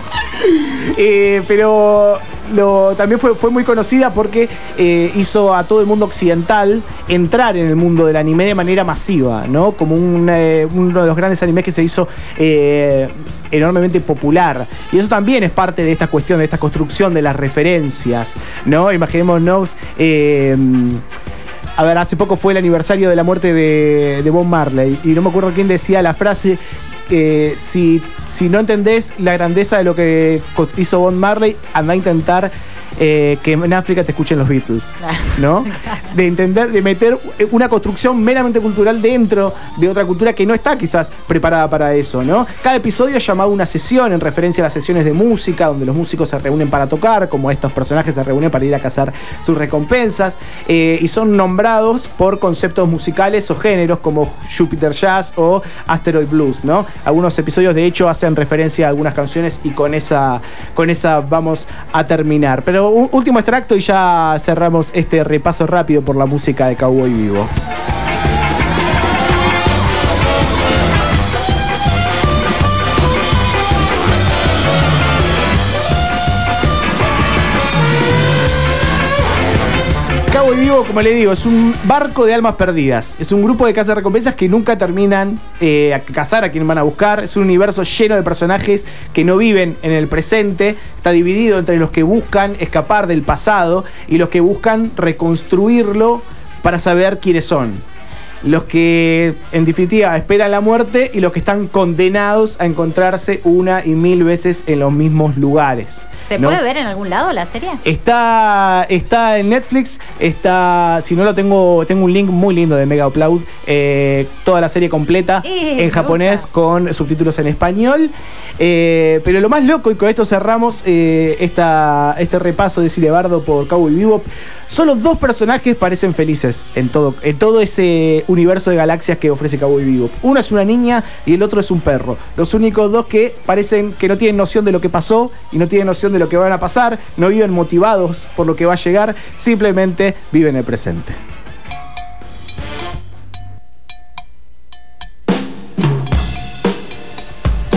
Eh, pero también fue, muy conocida porque eh, hizo a todo el mundo occidental entrar en el mundo del anime de manera masiva, ¿no? Como eh, uno de los grandes animes que se hizo enormemente popular. Y eso también es parte de esta cuestión, de esta construcción de las referencias, ¿no? Imaginémonos. a ver, hace poco fue el aniversario de la muerte de, de Bob Marley y no me acuerdo quién decía la frase, eh, si, si no entendés la grandeza de lo que hizo Bob Marley, anda a intentar eh, que en África te escuchen los Beatles, Claro. ¿no? De entender, de meter una construcción meramente cultural dentro de otra cultura que no está quizás preparada para eso, ¿no? Cada episodio es llamado una sesión en referencia a las sesiones de música, donde los músicos se reúnen para tocar, como estos personajes se reúnen para ir a cazar sus recompensas, eh, y son nombrados por conceptos musicales o géneros como Jupiter Jazz o Asteroid Blues, ¿no? Algunos episodios de hecho hacen referencia a algunas canciones y con esa, con esa vamos a terminar. Pero un último extracto y ya cerramos este repaso rápido por la música de Cowboy Vivo. Vivo, como le digo, es un barco de almas perdidas. Es un grupo de recompensas que nunca terminan eh, a cazar a quien van a buscar. Es un universo lleno de personajes que no viven en el presente. Está dividido entre los que buscan escapar del pasado y los que buscan reconstruirlo para saber quiénes son. Los que en definitiva esperan la muerte y los que están condenados a encontrarse una y mil veces en los mismos lugares. ¿Se ¿no? puede ver en algún lado la serie? Está, está en Netflix, está, si no lo tengo, tengo un link muy lindo de Mega Upload, eh, toda la serie completa Eh, en japonés gusta. con subtítulos en español. Eh, pero lo más loco, y con esto cerramos eh, esta, este repaso de Cinebardo por Cowboy Vivo, solo dos personajes parecen felices en todo, en todo ese universo de galaxias que ofrece Cowboy Vivo. Uno es una niña y el otro es un perro. Los únicos dos que parecen que no tienen noción de lo que pasó y no tienen noción de lo que van a pasar, no viven motivados por lo que va a llegar, simplemente viven el presente.